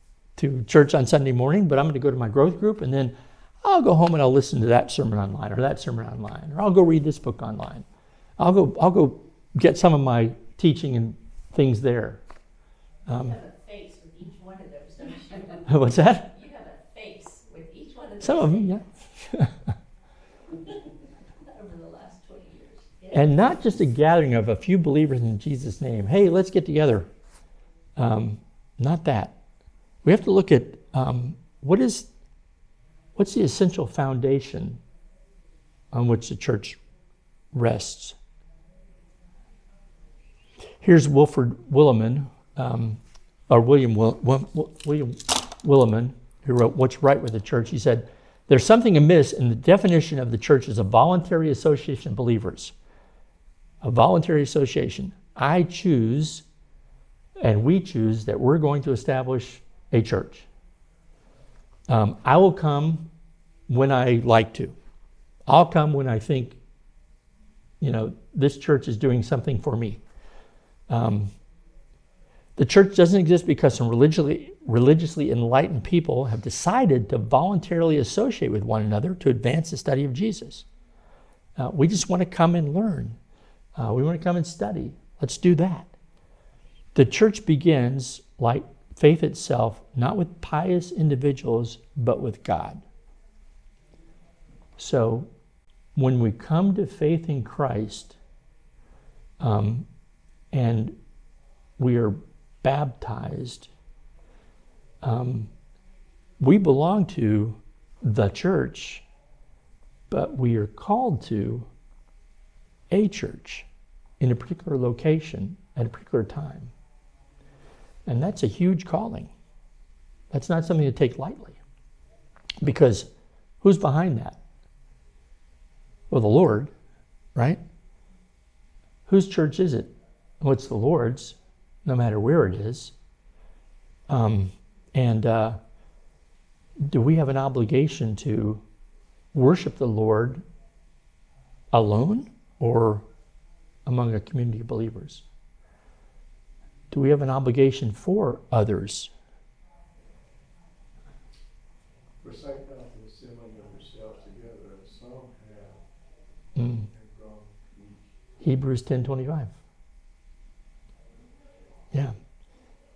to church on Sunday morning, but I'm going to go to my growth group, and then I'll go home and I'll listen to that sermon online or that sermon online, or I'll go read this book online. I'll go I'll go get some of my teaching and things there. Um, have a face with each one of those, don't you? What's that? You have a face with each one of those. Some of them, yeah. Over the last 20 years. Yeah. And not just a gathering of a few believers in Jesus' name. Hey, let's get together. Um, not that. We have to look at um, what is what's the essential foundation on which the church rests. Here's Wilford Williman, um, or William, Will, William Willimon, who wrote What's Right with the Church. He said, There's something amiss in the definition of the church as a voluntary association of believers. A voluntary association. I choose, and we choose, that we're going to establish a church. Um, I will come when I like to. I'll come when I think, you know, this church is doing something for me. Um, The church doesn't exist because some religiously, religiously enlightened people have decided to voluntarily associate with one another to advance the study of Jesus. Uh, we just want to come and learn. Uh, we want to come and study. Let's do that. The church begins, like faith itself, not with pious individuals, but with God. So when we come to faith in Christ um, and we are baptized, um, we belong to the church, but we are called to a church in a particular location at a particular time. And that's a huge calling. That's not something to take lightly. Because who's behind that? Well, the Lord, right? Whose church is it? Well, it's the Lord's, no matter where it is. Um, and uh, do we have an obligation to worship the Lord alone or among a community of believers? Do we have an obligation for others? Forsake not the assembling of yourselves together, as some have, Mm. have grown weak. Hebrews 10:25. Yeah.